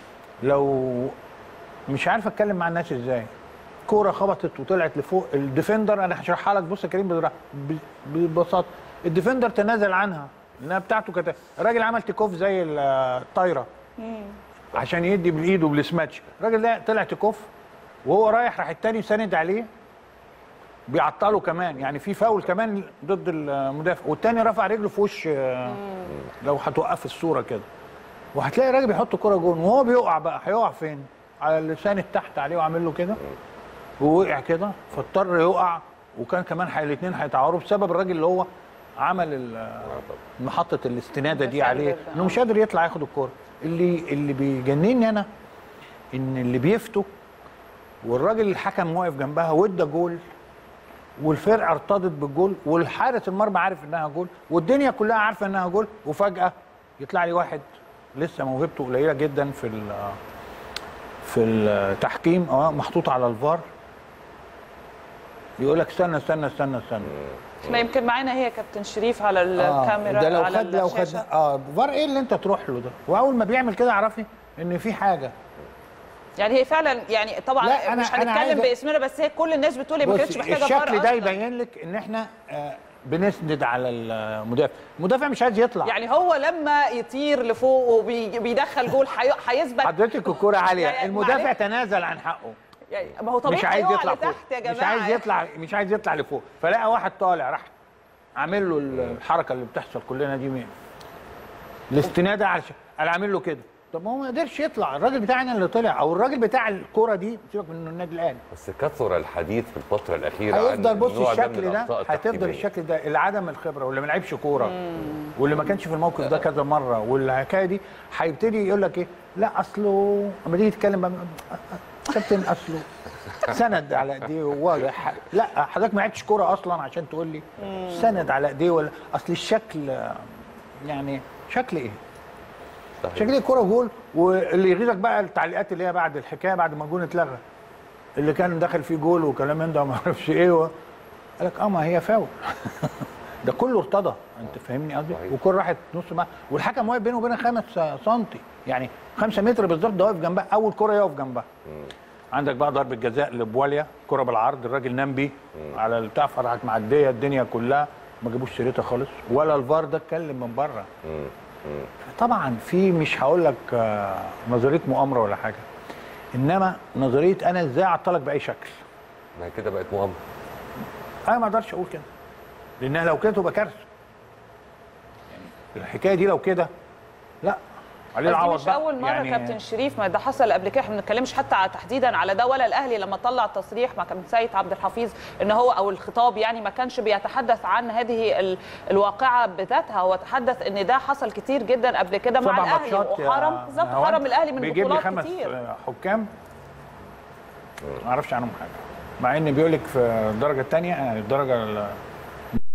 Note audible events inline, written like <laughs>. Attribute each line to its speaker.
Speaker 1: لو مش عارف أتكلم مع الناس إزاي. كورة خبطت وطلعت لفوق. الديفندر أنا هشرحها لك بص يا كريم ببساطة. الديفندر تنازل عنها. لانها بتاعته كانت الراجل عمل تيكوف زي الطايره عشان يدي بالإيد وبالسماتش. الراجل ده طلع تيكوف وهو رايح راح التاني ساند عليه. بيعطله كمان. يعني في فاول كمان ضد المدافع والتاني رفع رجله في وش لو هتوقف الصورة كده. وهتلاقي الراجل بيحط كرة جون وهو بيقع بقى هيقع فين؟ على اللسان التحت عليه وعامل له كده؟ ووقع كده فاضطر يقع وكان كمان الاثنين هيتعوروا بسبب الراجل اللي هو عمل محطة الاستنادة دي عليه. إنه مش قادر يطلع ياخد الكوره اللي اللي بيجنني أنا إن اللي بيفتوا والراجل الحكم واقف جنبها وادى جول والفرقة ارتضت بالجول والحارس المرمى عارف إنها جول والدنيا كلها عارفة إنها جول وفجأة يطلع لي واحد لسه موهبته قليلة جدا في في التحكيم آه محطوط على الفار. يقول لك استنى استنى استنى استنى.
Speaker 2: إحنا يمكن معانا هي كابتن شريف على الكاميرا
Speaker 1: ده لو
Speaker 2: على
Speaker 1: خد لو خد. آه فار إيه اللي أنت تروح له ده؟ وأول ما بيعمل كده اعرفي إن في حاجة.
Speaker 2: يعني هي فعلا يعني طبعا
Speaker 1: لا، أنا-
Speaker 2: مش هنتكلم باسمنا بس هي كل الناس بتقول هي ما كانتش محتاجة
Speaker 1: الشكل ده. يبين لك إن إحنا آه بنسند على المدافع. المدافع مش عايز يطلع.
Speaker 2: يعني هو لما يطير لفوق وبيدخل جول هيثبت
Speaker 1: حضرتك الكرة عالية.
Speaker 2: يعني
Speaker 1: المدافع
Speaker 2: معلش.
Speaker 1: تنازل عن حقه.
Speaker 2: يعني ما هو طبيعي
Speaker 1: مش عايز يطلع فوق.
Speaker 2: لتحت يا جماعة
Speaker 1: مش عايز يطلع مش عايز يطلع لفوق. فلقى واحد طالع راح عامل له الحركة اللي بتحصل كلنا دي مين؟ الاستنادة على قال عامل له كده. طب ما هو ما قدرش يطلع. الراجل بتاعنا اللي طلع أو الراجل بتاع الكورة دي سيبك من النادي الأهلي.
Speaker 3: بس كثر الحديث في الفترة الأخيرة عن
Speaker 1: هيفضل بص الشكل ده هتفضل. الشكل ده اللي عدم الخبرة واللي ما لعبش كورة واللي ما كانش في الموقف ده كذا مرة والحكاية دي هيبتدي يقول لك إيه؟ لا أصله أما تيجي تتكلم كابتن أصله سند على إيديه واضح. لا حضرتك ما لعبتش كورة أصلا عشان تقول لي سند على إيديه ولا أصل الشكل يعني شكل إيه؟
Speaker 3: صحيح.
Speaker 1: شكل الكوره جول واللي يغيظك بقى التعليقات اللي هي بعد الحكاية بعد ما الجون اتلغى اللي كان داخل فيه جول وكلام من ده وما <laughs> أعرفش إيه و... قال لك آه ما هي فاول. <laughs> ده كله ارتضى. انت فاهمني قصدي. والكوره راحت نص ما والحكم واقف بينه وبينها خمس سنتي يعني خمسة متر بالظبط ده واقف جنبها. أول كوره يقف جنبها. عندك بقى ضربة جزاء لبواليا كرة بالعرض. الراجل نام بيه على البتاع فرحت معدية الدنيا كلها. ما جابوش سيرتها خالص. ولا الفار ده اتكلم من بره. طبعا في مش هقول لك آه، نظرية مؤامرة ولا حاجة إنما نظرية أنا إزاي أعطلك بأي شكل.
Speaker 3: ما كده بقت مؤامرة.
Speaker 1: أنا ما أقدرش أقول كده لأنها لو كده تبقى كارثة. يعني الحكاية دي لو كده لا.
Speaker 2: دي
Speaker 1: العوض
Speaker 2: مش. أول مرة
Speaker 1: يعني
Speaker 2: كابتن شريف ما ده حصل قبل كده إحنا ما بنتكلمش حتى على تحديدا على ده ولا الأهلي لما طلع تصريح مع كابتن سيد عبد الحفيظ إن هو أو الخطاب يعني ما كانش بيتحدث عن هذه ال- الواقعة بذاتها هو تحدث إن ده حصل كتير جدا قبل كده مع
Speaker 1: الأهلي
Speaker 2: وحرم. بالظبط حرم الأهلي من بطولات
Speaker 1: خمس
Speaker 2: كتير.
Speaker 1: آه، حكام. ما أعرفش عنهم حاجة. مع إن بيقول لك في الدرجة الثانية الدرجة ال-